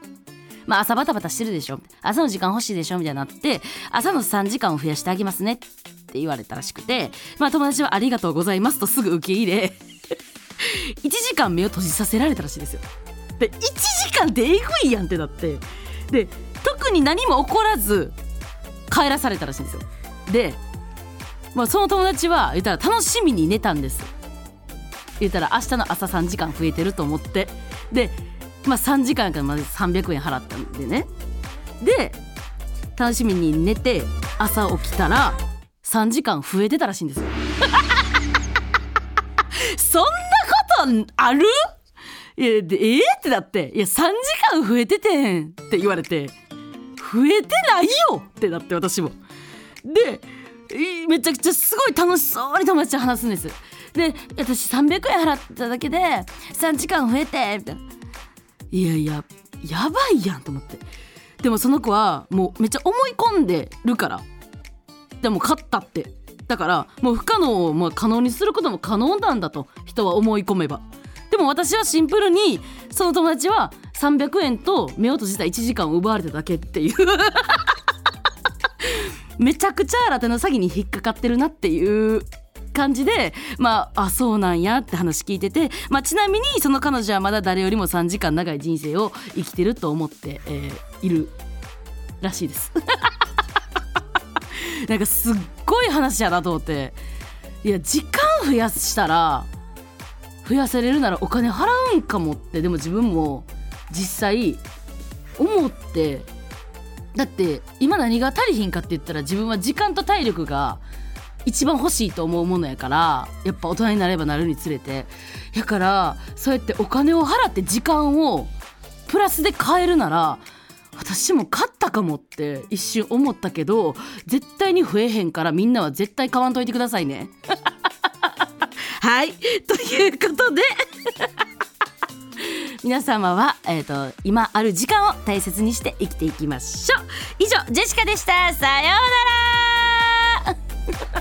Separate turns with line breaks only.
まあ、朝バタバタしてるでしょ朝の時間欲しいでしょみたいになって朝の3時間を増やしてあげますねって言われたらしくて、まあ、友達は「ありがとうございます」とすぐ受け入れ 1時間目を閉じさせられたらしいですよ。で1時間でえぐいやんってなってで特に何も起こらず帰らされたらしいんですよ。で、まあ、その友達は言ったら楽しみに寝たんです。言ったら明日の朝3時間増えてると思ってでまあ、3時間やからまず300円払ったんでねで楽しみに寝て朝起きたら3時間増えてたらしいんですよそんなことあるいやでえー、ってだって「いや3時間増えててん」って言われて「増えてないよ!」ってなって私も。でえーめちゃくちゃすごい楽しそうに友達と話すんです。で私300円払っただけで3時間増えてみたいな。いやいややばいやんと思ってでもその子はもうめっちゃ思い込んでるからでも勝ったってだからもう不可能をまあ可能にすることも可能なんだと人は思い込めばでも私はシンプルにその友達は300円と目を閉じた1時間を奪われただけっていうめちゃくちゃ新手の詐欺に引っかかってるなっていう感じでまああそうなんやって話聞いてて、まあ、ちなみにその彼女はまだ誰よりも3時間長い人生を生きてると思って、えーいるらしいです なんかすっごい話やなと思っていや時間増やしたら増やせれるならお金払うんかもってでも自分も実際思ってだって今何が足りひんかって言ったら自分は時間と体力が一番欲しいと思うものやからやっぱ大人になればなるにつれてやからそうやってお金を払って時間をプラスで買えるなら私も買ったかもって一瞬思ったけど絶対に増えへんからみんなは絶対買わんといてくださいね。はいということで皆様は、えー、と今ある時間を大切にして生きていきましょう以上ジェシカでしたさよう